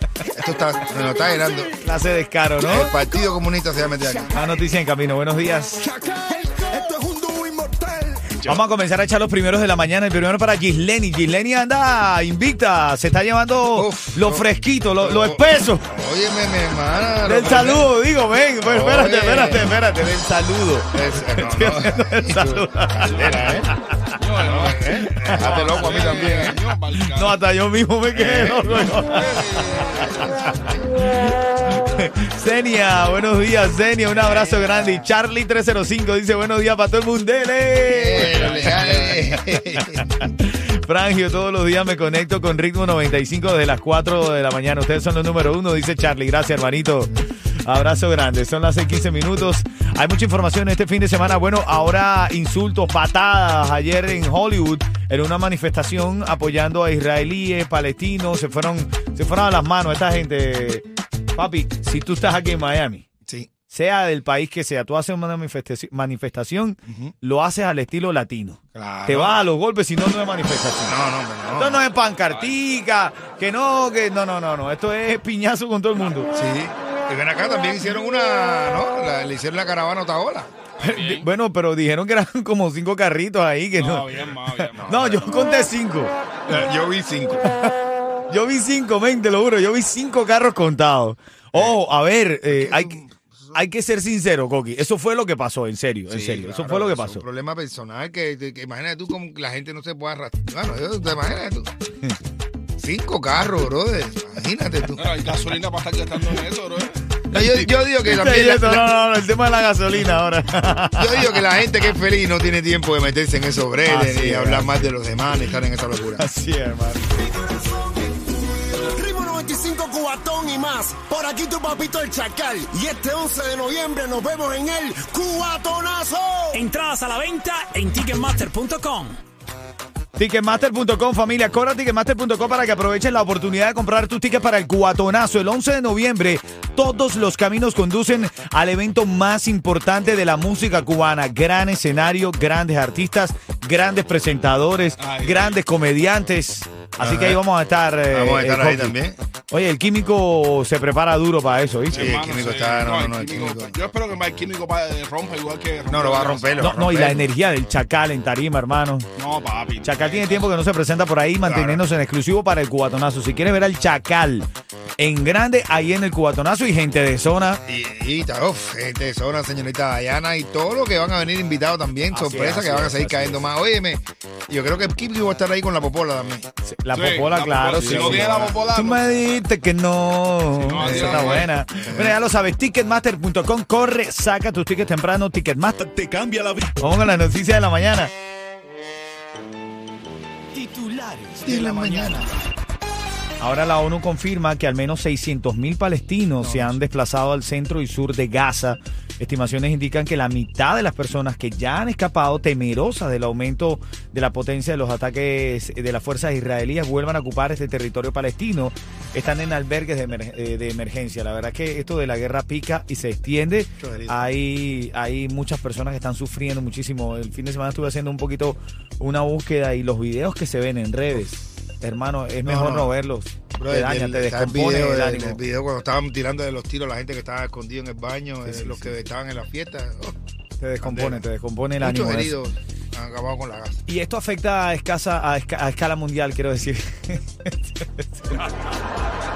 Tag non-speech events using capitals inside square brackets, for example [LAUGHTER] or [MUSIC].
[LAUGHS] esto está, me lo está llenando. Clase de descaro, ¿no? El Partido Comunista se va a meter aquí. La noticia en camino. Buenos días. Vamos a comenzar a echar los primeros de la mañana. El primero para Gisleni. Gisleni anda invicta. Se está llevando Uf, lo no. fresquito, lo, lo espeso. Óyeme, mi hermana. Del saludo, digo, ven, pues espérate, espérate, espérate, del saludo. Es- no, [LAUGHS] no. Del saludo. Caldera, ¿eh? [LAUGHS] ¿Eh? Déjate loco a mí también, ¿eh? No, hasta yo mismo me quedé loco. [LAUGHS] Zenia, buenos días, Zenia, un abrazo grande. Y Charlie305 dice buenos días para todo el mundo. Eh, [LAUGHS] eh. Frangio, todos los días me conecto con Ritmo 95 desde las 4 de la mañana. Ustedes son los número uno, dice Charlie. Gracias, hermanito. Abrazo grande. Son las 6:15 minutos. Hay mucha información este fin de semana. Bueno, ahora insultos, patadas. Ayer en Hollywood, en una manifestación apoyando a israelíes, palestinos. Se fueron, se fueron a las manos esta gente. Papi, si tú estás aquí en Miami, Sí. sea del país que sea, tú haces una manifestaci- manifestación, lo haces al estilo latino. Claro. Te vas a los golpes, si no, no es manifestación. No, no, no. Esto no es pancartica, que no, que no, no, no, no. Esto es piñazo con todo el mundo. Sí. Y ven acá, también hicieron una, ¿no? La- le hicieron la caravana a Otaola. Di- [LAUGHS] Bueno, pero dijeron que eran como cinco carritos ahí que no. No, bien, más, bien, [LAUGHS] más. No, yo conté cinco. Yo vi cinco. [LAUGHS] Yo vi cinco, men, te lo juro. Yo vi cinco carros contados. Oh, a ver, eh, hay, que- hay que ser sincero, Coqui. Eso fue lo que pasó, en serio, en serio. Eso claro, fue lo que Es pasó. un problema personal que, que- que imagínate tú como la gente no se puede arrastrar. Bueno, yo- te imaginas tú. Cinco carros, brother. Imagínate tú. Bueno, hay gasolina para estar gastando en eso, bro. No, yo, yo digo que también la- no, no, no, el tema de la gasolina ahora. yo digo que la gente que es feliz no tiene tiempo de meterse en esos breles Así ni es. hablar más de los demás ni estar en esa locura. Así es, hermano. Ritmo 95 Cubatón y más. Por aquí tu papito el Chacal. Y este 11 de noviembre nos vemos en el Cubatonazo. Entradas a la venta en ticketmaster.com. Ticketmaster.com, familia. Corra Ticketmaster.com para que aprovechen la oportunidad de comprar tus tickets para el Cubatonazo. El 11 de noviembre, todos los caminos conducen al evento más importante de la música cubana. Gran escenario, grandes artistas, grandes presentadores, Ay. grandes comediantes. Así que ahí vamos a estar. eh, Vamos a estar eh, ahí Coqui. también. Oye, el químico se prepara duro para eso, ¿viste? Sí, el químico está- no, no, el el químico. Yo espero que el químico eh, rompa igual que. No, lo va a romper. No, no, y la energía del Chacal en Tarima, hermano. No, papi. Chacal tiene tiempo que no se presenta por ahí, manteniéndose en exclusivo para el cubatonazo. Si quieres ver al Chacal en grande, ahí en el cubatonazo y gente de zona. Y, y uf, gente de zona, señorita Dayana y todo lo que van a venir invitados también, Así sorpresa es, que van a es, seguir así cayendo es. más. Óyeme, yo creo que el Kiki va a estar ahí con la popola también. La Sí, popola, la claro. popola. sí, Si no sí. tiene la popola, Tú no. me dijiste que no. no, Esa está buena. Bueno, ya lo sabes. Ticketmaster.com. Corre, saca tus tickets temprano. Ticketmaster te cambia la vida. Vamos con las noticias de la mañana. Titulares de la mañana. Ahora la ONU confirma que al menos 600.000 palestinos se han desplazado al centro y sur de Gaza. Estimaciones indican que la mitad de las personas que ya han escapado, temerosas del aumento de la potencia de los ataques de las fuerzas israelíes, vuelvan a ocupar este territorio palestino, están en albergues de, emer- eh, de emergencia. La verdad es que esto de la guerra pica y se extiende. Hay, hay muchas personas que están sufriendo muchísimo. El fin de semana estuve haciendo un poquito una búsqueda y los videos que se ven en redes. Hermano, es No, mejor no. no, verlos. Bro, te el- daña, el- te el descompone video, el del- ánimo. video cuando estaban tirando de los tiros la gente que estaba escondida en el baño, eh, sí, los sí. que estaban en la fiesta. oh, Te descompone, Candela. te descompone el muchos ánimo. eso. heridos han acabado con la gas. Y esto afecta a, escasa, a, esca- a escala mundial, quiero decir. [LAUGHS]